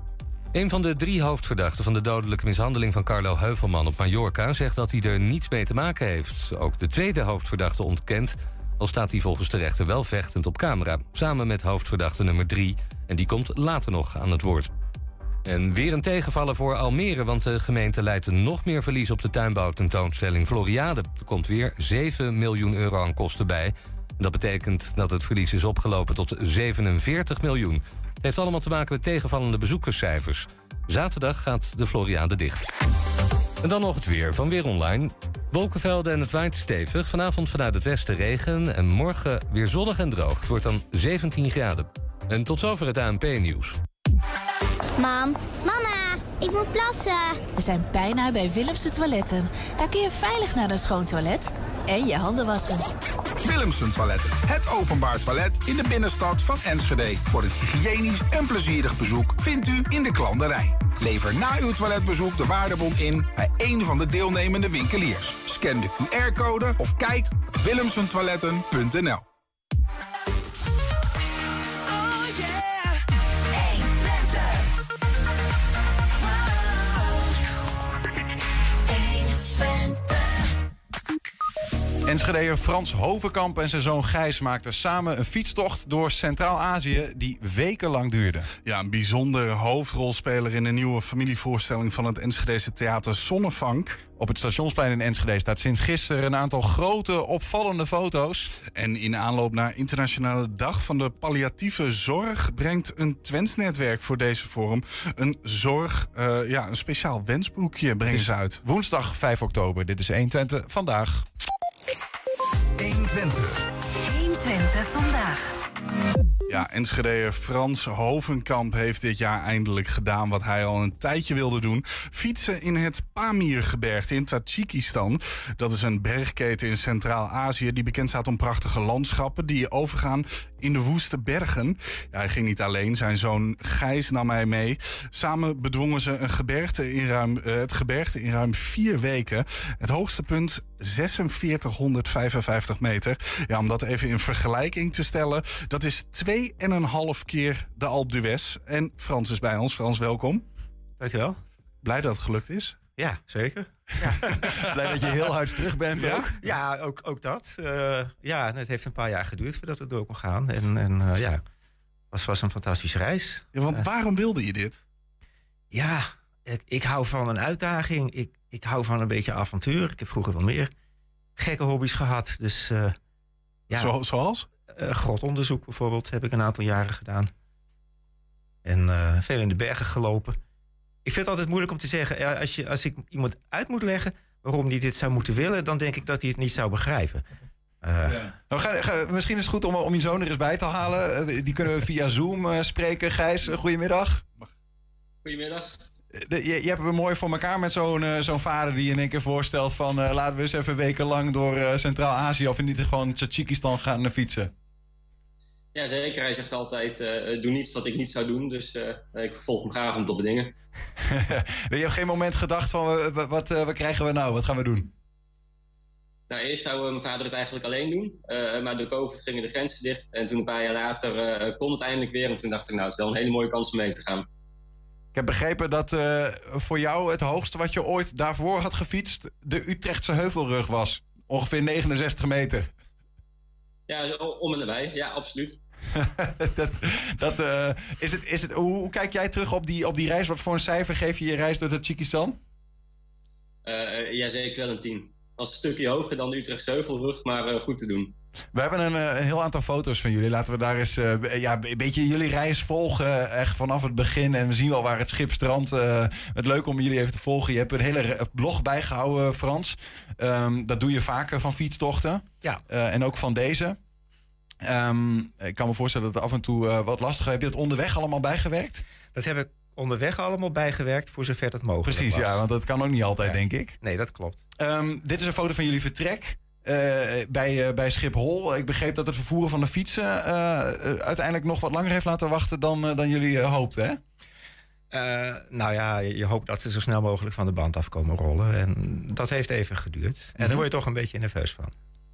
Een van de drie hoofdverdachten van de dodelijke mishandeling van Carlo Heuvelman op Mallorca zegt dat hij er niets mee te maken heeft. Ook de tweede hoofdverdachte ontkent, al staat hij volgens de rechter wel vechtend op camera, samen met hoofdverdachte nummer drie. En die komt later nog aan het woord. En weer een tegenvallen voor Almere, want de gemeente leidt nog meer verlies op de tuinbouwtentoonstelling Floriade. Er komt weer 7 miljoen euro aan kosten bij. Dat betekent dat het verlies is opgelopen tot 47 miljoen. Het heeft allemaal te maken met tegenvallende bezoekerscijfers. Zaterdag gaat de Floriade dicht. En dan nog het weer van Weer Online. Wolkenvelden en het waait stevig. Vanavond vanuit het westen regen. En morgen weer zonnig en droog. Het wordt dan 17 graden. En tot zover het ANP-nieuws. Mam, mama, ik moet plassen. We zijn bijna bij Willemse Toiletten. Daar kun je veilig naar een schoon toilet en je handen wassen. Willemsen Toiletten, het openbaar toilet in de binnenstad van Enschede. Voor een hygiënisch en plezierig bezoek vindt u in de klanderij. Lever na uw toiletbezoek de waardebon in bij een van de deelnemende winkeliers. Scan de QR-code of kijk op willemsentoiletten.nl. Enschedeer Frans Hovenkamp en zijn zoon Gijs maakten samen een fietstocht door Centraal-Azië die wekenlang duurde. Ja, een bijzondere hoofdrolspeler in de nieuwe familievoorstelling van het Enschedese theater Zonnevank. Op het stationsplein in Enschede staat sinds gisteren een aantal grote opvallende foto's. En in aanloop naar Internationale Dag van de Palliatieve Zorg brengt een Twents-netwerk voor deze vorm een zorg, uh, ja, een speciaal wensboekje brengen ze uit. Woensdag 5 oktober. Dit is 120 vandaag. 120. 120 vandaag. Ja, Enschedeer Frans Hovenkamp heeft dit jaar eindelijk gedaan wat hij al een tijdje wilde doen. Fietsen in het Pamirgebergte in Tajikistan. Dat is een bergketen in Centraal-Azië die bekend staat om prachtige landschappen die overgaan in de woeste bergen. Ja, hij ging niet alleen, zijn zoon Gijs nam hij mee. Samen bedwongen ze een gebergte in ruim, uh, het gebergte in ruim vier weken. Het hoogste punt 4655 meter. Ja, om dat even in vergelijking te stellen, dat is 2,5 keer de Alpe d'Huez. En Frans is bij ons. Frans, welkom. Dankjewel. Blij dat het gelukt is. Ja, zeker. Ja. Blij dat je heel hard terug bent ja? ook. Ja, ook, ook dat. Uh, ja, het heeft een paar jaar geduurd voordat het door kon gaan. En, en uh, ja, was, was een fantastische reis. Ja, want uh, waarom wilde je dit? Ja, ik, ik hou van een uitdaging. Ik, ik hou van een beetje avontuur. Ik heb vroeger wel meer gekke hobby's gehad. Dus, ja. Zo, zoals? grotonderzoek bijvoorbeeld heb ik een aantal jaren gedaan. En veel in de bergen gelopen ik vind het altijd moeilijk om te zeggen, als, je, als ik iemand uit moet leggen waarom hij dit zou moeten willen, dan denk ik dat hij het niet zou begrijpen. Uh, ja. nou, ga, ga, misschien is het goed om, om je zoon er eens bij te halen. Uh, die kunnen we via Zoom uh, spreken. Gijs, goedemiddag. Goedemiddag. De, je, je hebt het mooi voor elkaar met zo'n zo'n vader die in één keer voorstelt van laten we eens even wekenlang door Centraal-Azië of in ieder geval Tajikistan gaan fietsen. Ja, zeker. Hij zegt altijd: uh, doe niets wat ik niet zou doen. Dus uh, ik volg hem graag om te bedingen. je op geen moment gedacht van: wat, wat, wat, krijgen we nou? Wat gaan we doen? Nou, eerst zou mijn vader het eigenlijk alleen doen. Uh, maar door COVID gingen de grenzen dicht. En toen een paar jaar later kon het eindelijk weer. En toen dacht ik: nou, het is wel een hele mooie kans om mee te gaan. Ik heb begrepen dat voor jou het hoogste wat je ooit daarvoor had gefietst de Utrechtse heuvelrug was. Ongeveer 69 meter. Ja, om en nabij. Ja, absoluut. dat, dat, uh, is het, is het, hoe, hoe, kijk jij terug op die, op die reis? Wat voor een cijfer geef je je reis door Tajikistan? Uh, ja, zeker wel een 10. Als een stukje hoger dan de Utrechtse Heuvelrug, maar uh, goed te doen. We hebben een, een, heel aantal foto's van jullie. Laten we daar eens ja, een beetje jullie reis volgen. Echt vanaf het begin. En we zien wel waar het schip strandt. het leuk om jullie even te volgen. Je hebt een hele blog bijgehouden, Frans. Um, dat doe je vaker van fietstochten. Ja. en ook van deze. Um, ik kan me voorstellen dat het af en toe uh, wat lastig is. Heb je het onderweg allemaal bijgewerkt? Dat heb ik onderweg allemaal bijgewerkt, voor zover dat mogelijk Precies, was. ja, want dat kan ook niet altijd, nee. denk ik. Nee, dat klopt. Um, dit is een foto van jullie vertrek. Uh, bij, uh, bij Schiphol. Ik begreep dat het vervoeren van de fietsen uiteindelijk nog wat langer heeft laten wachten dan, dan jullie hoopten, hè? Eh, nou ja, je hoopt dat ze zo snel mogelijk van de band afkomen rollen. En dat heeft even geduurd. En Mhm. daar word je toch een beetje nerveus van.